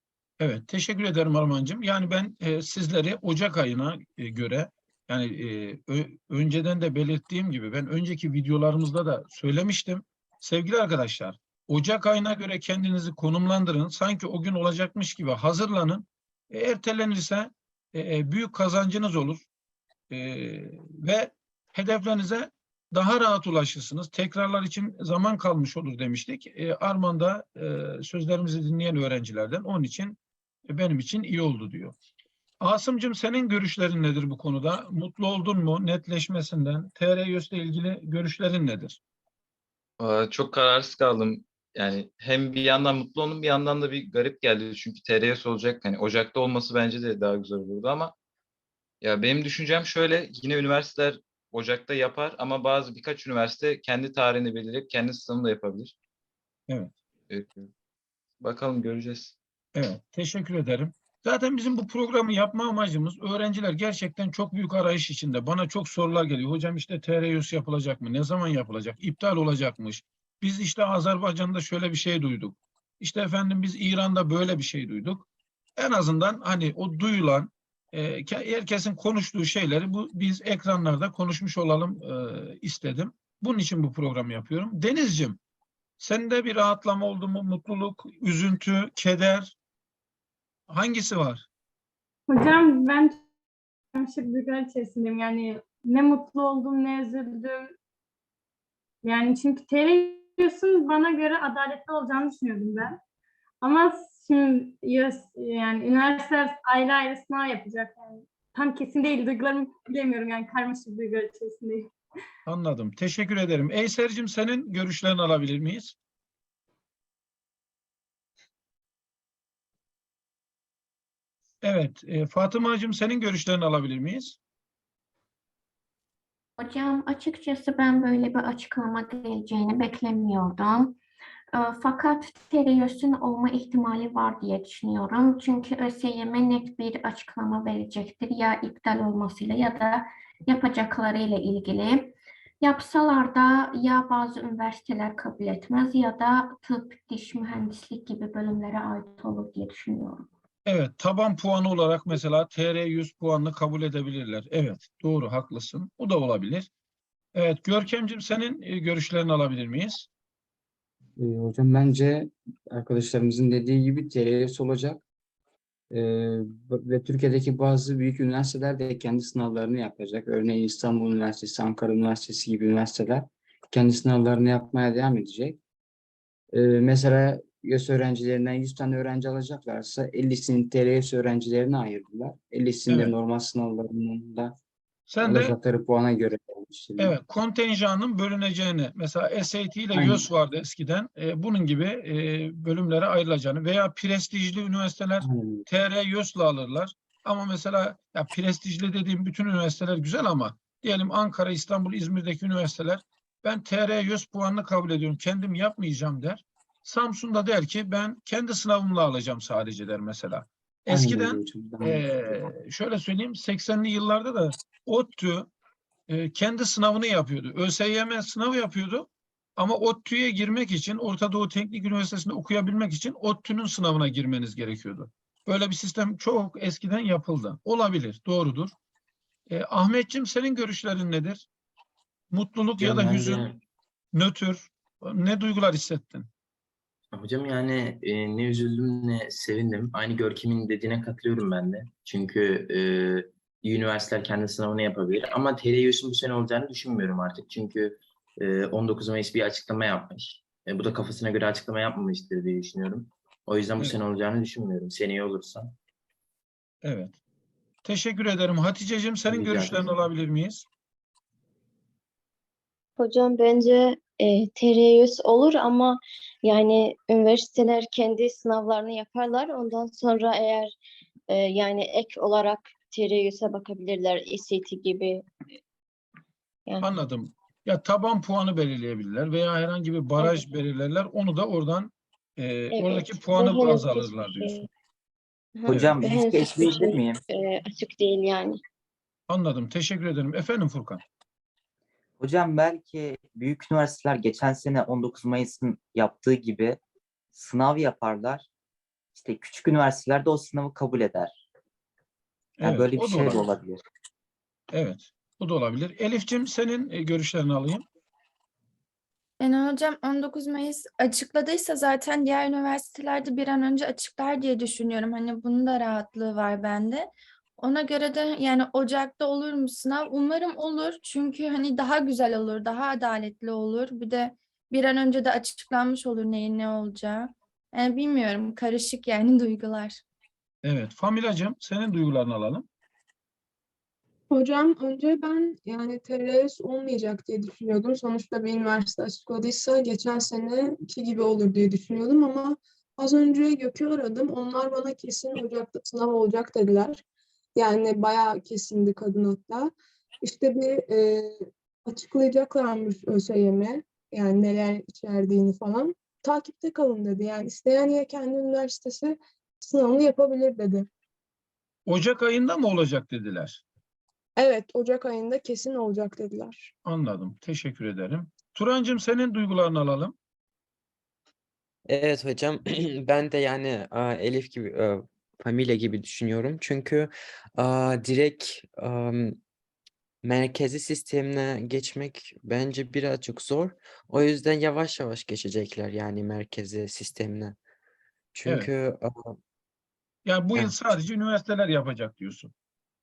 Evet, teşekkür ederim Armancığım. Yani ben e, sizleri Ocak ayına e, göre yani e, ö- önceden de belirttiğim gibi ben önceki videolarımızda da söylemiştim. Sevgili arkadaşlar, Ocak ayına göre kendinizi konumlandırın. Sanki o gün olacakmış gibi hazırlanın. E, ertelenirse e, e, büyük kazancınız olur. E, ve hedeflerinize daha rahat ulaşırsınız. Tekrarlar için zaman kalmış olur demiştik. E, Arman da e, sözlerimizi dinleyen öğrencilerden. Onun için e, benim için iyi oldu diyor. Asımcığım senin görüşlerin nedir bu konuda? Mutlu oldun mu netleşmesinden? TR ile ilgili görüşlerin nedir? Çok kararsız kaldım. Yani hem bir yandan mutlu oldum bir yandan da bir garip geldi. Çünkü TRS olacak. Hani Ocak'ta olması bence de daha güzel olurdu ama ya benim düşüncem şöyle yine üniversiteler Ocak'ta yapar ama bazı birkaç üniversite kendi tarihini belirleyip kendi sınavını da yapabilir. Evet. Ee, Bakalım göreceğiz. Evet, teşekkür ederim. Zaten bizim bu programı yapma amacımız öğrenciler gerçekten çok büyük arayış içinde. Bana çok sorular geliyor. Hocam işte TR yapılacak mı? Ne zaman yapılacak? İptal olacakmış. Biz işte Azerbaycan'da şöyle bir şey duyduk. İşte efendim biz İran'da böyle bir şey duyduk. En azından hani o duyulan e, ke- herkesin konuştuğu şeyleri bu biz ekranlarda konuşmuş olalım e, istedim. Bunun için bu programı yapıyorum. Denizciğim, sende bir rahatlama oldu mu? Mutluluk, üzüntü, keder hangisi var? Hocam ben karmaşık duygular içerisindeyim. Yani ne mutlu oldum ne üzüldüm. Yani çünkü TRYUS'un bana göre adaletli olacağını düşünüyordum ben. Ama şimdi yani üniversiteler ayrı ayrı sınav yapacak. Yani tam kesin değil. Duygularımı bilemiyorum. Yani karmaşık duygular içerisindeyim. Anladım. Teşekkür ederim. Eyser'cim senin görüşlerini alabilir miyiz? Evet. E, Fatıma'cığım senin görüşlerini alabilir miyiz? Hocam açıkçası ben böyle bir açıklama geleceğini beklemiyordum. Ee, Fakat teröristün olma ihtimali var diye düşünüyorum. Çünkü ÖSYM net bir açıklama verecektir ya iptal olmasıyla ya da yapacaklarıyla ilgili. Yapsalar da ya bazı üniversiteler kabul etmez ya da tıp, diş mühendislik gibi bölümlere ait olur diye düşünüyorum. Evet. Taban puanı olarak mesela TR 100 puanını kabul edebilirler. Evet. Doğru. Haklısın. Bu da olabilir. Evet. Görkemciğim senin e, görüşlerini alabilir miyiz? Ee, hocam bence arkadaşlarımızın dediği gibi TRS olacak. Ee, ve Türkiye'deki bazı büyük üniversiteler de kendi sınavlarını yapacak. Örneğin İstanbul Üniversitesi, Ankara Üniversitesi gibi üniversiteler kendi sınavlarını yapmaya devam edecek. Ee, mesela YÖS öğrencilerinden 100 tane öğrenci alacaklarsa 50'sini TRS öğrencilerine ayırdılar. 50'sini de Evet. normal sınavlarının da Sen de alacakları puana göre. Evet, kontenjanın bölüneceğini, mesela SAT ile Aynen. YÖS vardı eskiden, e, bunun gibi e, bölümlere ayrılacağını veya prestijli üniversiteler Aynen. TR YÖS'le alırlar. Ama mesela ya prestijli dediğim bütün üniversiteler güzel ama diyelim Ankara, İstanbul, İzmir'deki üniversiteler ben TR YÖS puanını kabul ediyorum, kendim yapmayacağım der. Samsun'da der ki ben kendi sınavımla alacağım sadece der mesela. Eskiden de katılıyorum. şöyle söyleyeyim 80'li yıllarda da ODTÜ e, kendi sınavını yapıyordu. ÖSYM sınavı yapıyordu ama ODTÜ'ye girmek için Orta Doğu Teknik Üniversitesi'nde okuyabilmek için ODTÜ'nün sınavına girmeniz gerekiyordu. Böyle bir sistem çok eskiden yapıldı. Olabilir, doğrudur. E, Ahmetciğim senin görüşlerin nedir? Mutluluk ya Hocam da hüzün, nötr, ne duygular hissettin? Hocam yani e, ne üzüldüm ne sevindim. Aynı Görkem'in dediğine katılıyorum ben de. Çünkü e, üniversiteler kendi sınavını yapabilir. Ama TRYUS'un bu sene olacağını düşünmüyorum artık. Çünkü e, 19 Mayıs bir açıklama yapmış. E, bu da kafasına göre açıklama yapmamıştır diye düşünüyorum. O yüzden bu Evet. sene olacağını düşünmüyorum. Seneye olursa. Evet. Teşekkür ederim. Hatice'cim senin Rica görüşlerini ederim. alabilir miyiz? Hocam bence e, TRYUS olur ama yani üniversiteler kendi sınavlarını yaparlar. Ondan sonra eğer e, yani ek olarak TRYUS'a bakabilirler. SAT gibi. Yani Anladım. Ya taban puanı belirleyebilirler veya herhangi bir baraj Evet. belirlerler. Onu da oradan e, evet. oradaki puanı baz alırlar diyorsun. Hocam hiçbir ekleyebilir şey, miyim? e, açık değil yani. Anladım. Teşekkür ederim. Efendim Furkan. Hocam belki büyük üniversiteler geçen sene 19 Mayıs'ın yaptığı gibi sınav yaparlar. İşte küçük üniversiteler de o sınavı kabul eder. Yani Evet, böyle bir şey de olabilir. olabilir. Evet. Bu da olabilir. Elif'cim senin e, görüşlerini alayım. Yani hocam 19 Mayıs açıkladıysa zaten diğer üniversitelerde bir an önce açıklar diye düşünüyorum. Hani bunun da rahatlığı var bende. Ona göre de yani Ocak'ta olur mu sınav? Umarım olur. Çünkü hani daha güzel olur, daha adaletli olur. Bir de bir an önce de açıklanmış olur neyin ne olacağı. Yani bilmiyorum, karışık yani duygular. Evet. Familacığım senin duygularını alalım. Hocam önce ben yani TRS olmayacak diye düşünüyordum. Sonuçta bir üniversite açıkladıysa geçen seneki gibi olur diye düşünüyordum ama az önce Gök'ü aradım. Onlar bana kesin Ocak'ta sınav olacak dediler. Yani bayağı kesindi kadın hatta. İşte bir e, açıklayacaklarmış ÖSYM. Yani neler içerdiğini falan. Takipte kalın dedi. Yani isteyen ya kendi üniversitesi sınavını yapabilir dedi. Ocak ayında mı olacak dediler. Evet, Ocak ayında kesin olacak dediler. Anladım. Teşekkür ederim. Turancığım senin duygularını alalım. Evet hocam ben de yani Elif gibi familya gibi düşünüyorum. Çünkü a, direkt am, merkezi sistemine geçmek bence birazcık zor. O yüzden yavaş yavaş geçecekler yani merkezi sistemine. Çünkü a, Yani bu yıl Evet. sadece üniversiteler yapacak diyorsun.